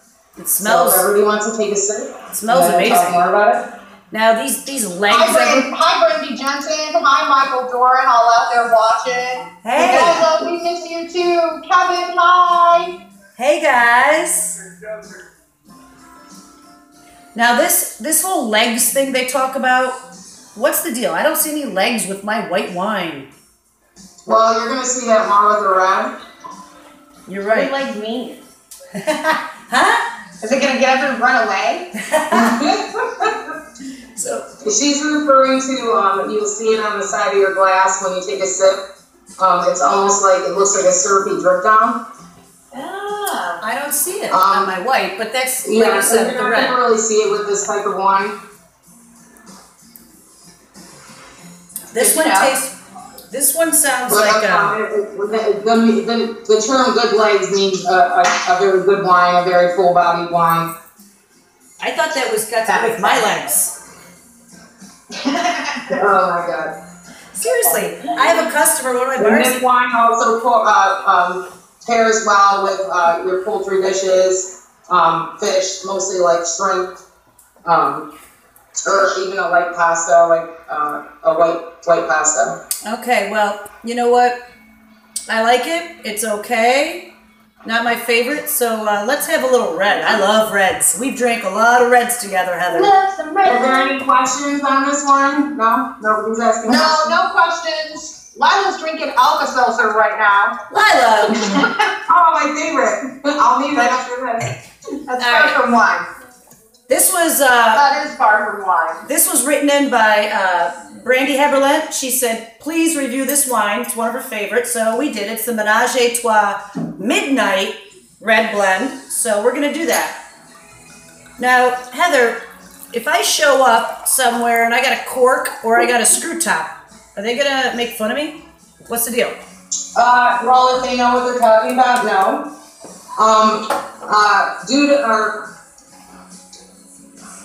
it smells. if everybody wants to take a sip. It smells and then Talk amazing. more about it. Now these these legs. Hi, Of, Brand, hi, Brandy Jensen. Hi, Michael Doran, all out there watching. hey, Hello, we miss you too. Kevin, hi. Hey guys. Now this this whole legs thing they talk about. What's the deal? I don't see any legs with my white wine. Well, you're gonna see that more with the red. You're What do right. you like me? huh? Is it gonna get up and run away? So She's referring to, um, you'll see it on the side of your glass when you take a sip. Um, it's almost like, it looks like a syrupy drip down. Ah. I don't see it Um, on my white, but that's like Yeah, you so said, you're the not red. gonna really see it with this type of wine. This one to know. tastes. This one sounds But, like um, um, it- it- the, the, the, the term good legs means a, a, a very good wine, a very full bodied wine. I thought that was got to That do with my sense. legs. Oh my god. Seriously, I have a customer. One of my And bars. this wine also co- uh, um, pairs well with uh, your poultry dishes, um, fish, mostly like shrimp, um, or even a light pasta, like uh, a white white pasta. Okay, well, you know what? I like it. It's okay. Not my favorite. So uh, let's have a little red. I love reds. We've drank a lot of reds together, Heather. Love some Are there any questions on this one? No, nobody's asking. No, questions? no questions. Lila's drinking Alka Seltzer right now. Lila. Oh, my favorite. I'll need it after this. That's far right. from wine. This was uh, That is far from wine. this was written in by uh, Brandy Heberlent. She said, "Please review this wine. It's one of her favorites." So we did. It's the Menage a Trois Midnight Red Blend. So we're gonna do that. Now, Heather, if I show up somewhere and I got a cork or I got a screw top, are they gonna make fun of me? What's the deal? Uh, well, if they know what they're talking about, no. Um, uh, due to, or,